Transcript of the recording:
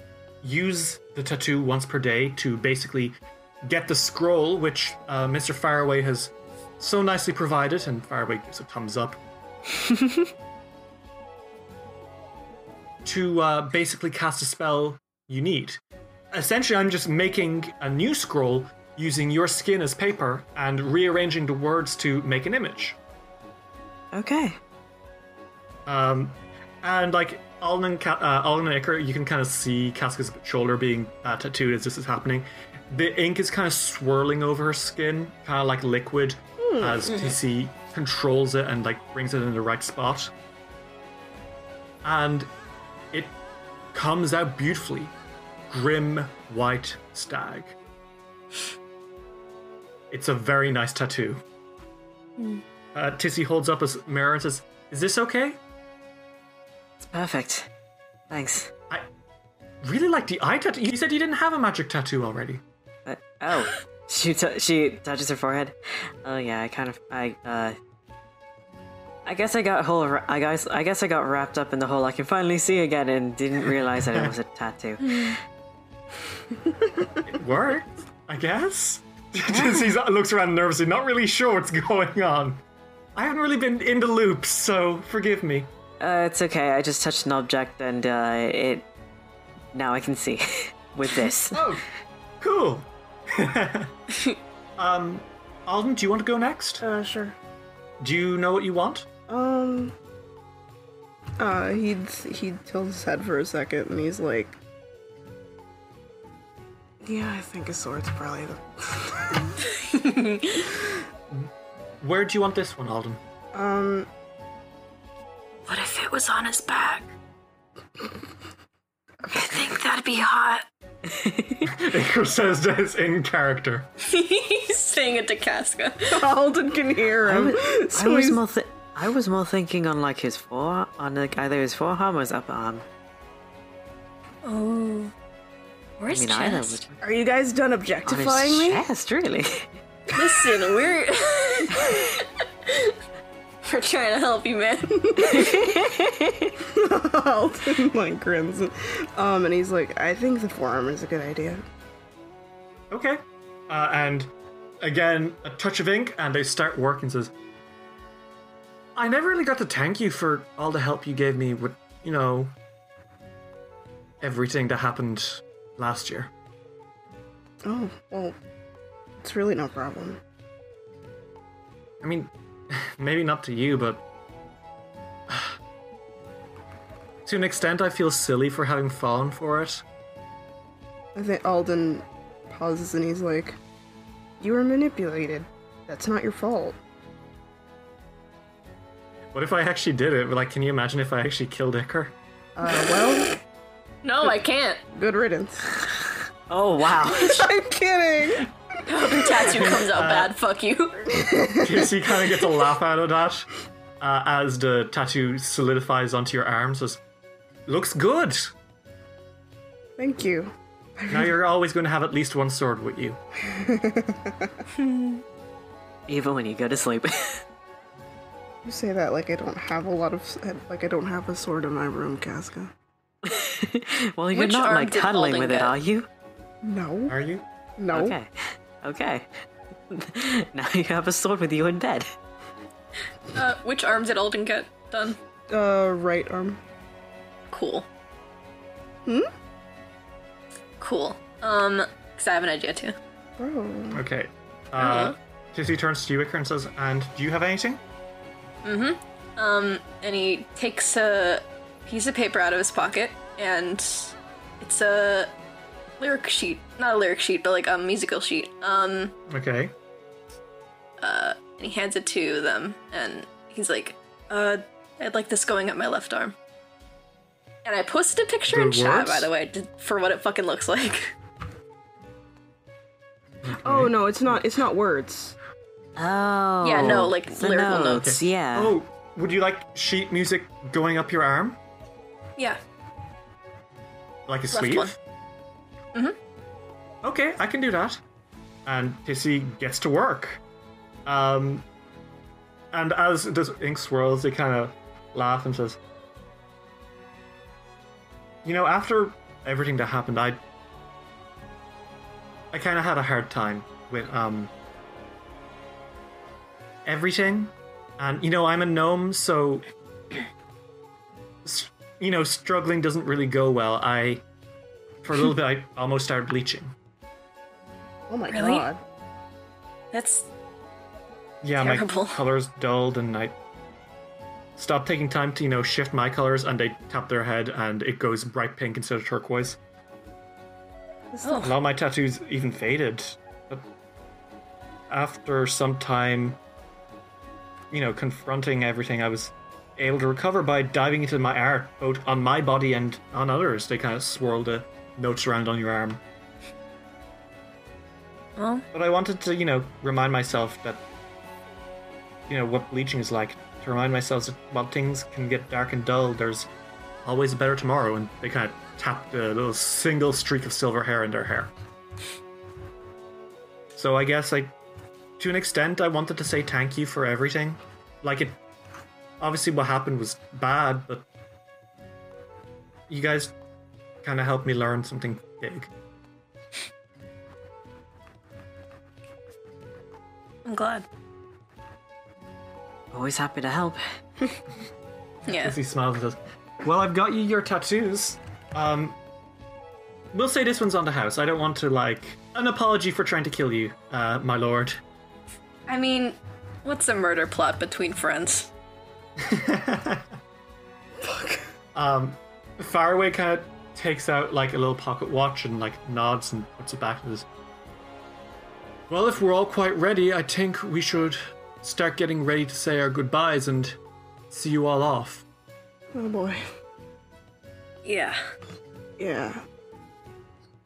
use the tattoo once per day to basically get the scroll, which uh, Mr. Faraway has so nicely provided, and Faraway gives a thumbs up. to uh, basically cast a spell you need. Essentially, I'm just making a new scroll using your skin as paper and rearranging the words to make an image. Okay. Um, and like Alden and, Ca- uh, Alden and Icar, you can kind of see Casca's shoulder being uh, tattooed as this is happening. The ink is kind of swirling over her skin, kind of like liquid, as TC controls it and like brings it in the right spot. And it comes out beautifully, grim white stag. It's a very nice tattoo. Uh, Tissy holds up a mirror and says, "Is this okay?" It's perfect. Thanks. I really like the eye tattoo. You said you didn't have a magic tattoo already. Uh, oh. She, t- she touches her forehead. Oh yeah, I kind of I uh I guess I got whole ra- I guess I guess I got wrapped up in the whole I can finally see again and didn't realize that it was a tattoo. It worked, I guess. He uh, looks around nervously, not really sure what's going on. I haven't really been in the loop, so forgive me. Uh, it's okay. I just touched an object and uh, it now I can see with this. Oh, cool. um, Alden, do you want to go next? Uh, sure. Do you know what you want? Um. Uh, he'd he tilts his head for a second, and he's like, "Yeah, I think a sword's probably the Where do you want this one, Alden? um." What if it was on his back? I think that'd be hot. Icar says this in character. He's saying it to Casca. Alden can hear I him. was, I so was he's- more th- I was more thinking on like his fore on like either his forearm or his upper arm. Oh. I Where's mean either would chest? Are you guys done on his objectifying me? chest, really. Listen, we're we're trying to help you, man. Alden like grins, um, and he's like, "I think the forearm is a good idea." Okay. Uh, and again, a touch of ink, and they start working. Says, I never really got to thank you for all the help you gave me with, you know, everything that happened last year. Oh well, it's really no problem. I mean, maybe not to you, but to an extent, I feel silly for having fallen for it. I think Alden pauses and he's like, "You were manipulated. That's not your fault." What if I actually did it? Like, can you imagine if I actually killed Icar? Uh, well, No, I can't. good riddance. oh wow. I'm kidding. Tattoo comes out bad. Fuck you. Casey kind of gets a laugh out of that uh, as the tattoo solidifies onto your arm. Says, "Looks good. Thank you. Now you're always going to have at least one sword with you." Even when you go to sleep. You say that like I don't have a lot of like I don't have a sword in my room, Casca. well, you're Which not arm like did cuddling Alden with it, get? are you? No. Are you? Oh. No. Okay. Okay. now you have a sword with you in bed. Uh, which arm did Alden get done? Uh, right arm. Cool. Hmm? Cool. Um, because I have an idea too. Oh. Bro. Okay. Uh, Tissy turns to you, Iker, and says, "And do you have anything?" Um, and he takes a piece of paper out of his pocket, and it's a lyric sheet. Not a lyric sheet, but like a musical sheet. Um, Okay. and he hands it to them, and he's like, uh, I'd like this going up my left arm. And I posted a picture The in chat, words? by the way, d- for what it fucking looks like. Oh no, it's not. It's not words. Oh. Yeah, no, like, the lyrical notes. Yeah. Oh, would you like sheet music going up your arm, yeah, like a left sleeve? one. Okay, I can do that. And Tissy gets to work. Um, and as this ink swirls, they kind of laugh and says, "You know, after everything that happened, I, I kind of had a hard time with um everything, and you know, I'm a gnome, so." s- You know, struggling doesn't really go well. I, for a little bit, I almost started bleaching. Oh my Really? god. That's Yeah, Terrible. my colors dulled, and I stopped taking time to you know shift my colors, and they tap their head, and it goes bright pink instead of turquoise. oh. A lot of my tattoos even faded, but after some time, you know, confronting everything, I was able to recover by diving into my art, both on my body and on others. They kind of swirl the notes around on your arm. Well, But I wanted to, you know, remind myself that, you know, what bleaching is like. To remind myself that while things can get dark and dull, there's always a better tomorrow. And they kind of tap the little single streak of silver hair in their hair. So I guess I, to an extent, I wanted to say thank you for everything. Like it, obviously what happened was bad, but you guys kind of helped me learn something big. I'm glad. Always happy to help. Yeah. As he smiles and says, Well, I've got you your tattoos. Um, we'll say this one's on the house. I don't want to, like, an apology for trying to kill you, uh, my lord. I mean, what's a murder plot between friends? Um, Faraway kind of takes out, like, a little pocket watch and, like, nods and puts it back and says, Well, if we're all quite ready, I think we should start getting ready to say our goodbyes and see you all off. Oh boy. Yeah. Yeah.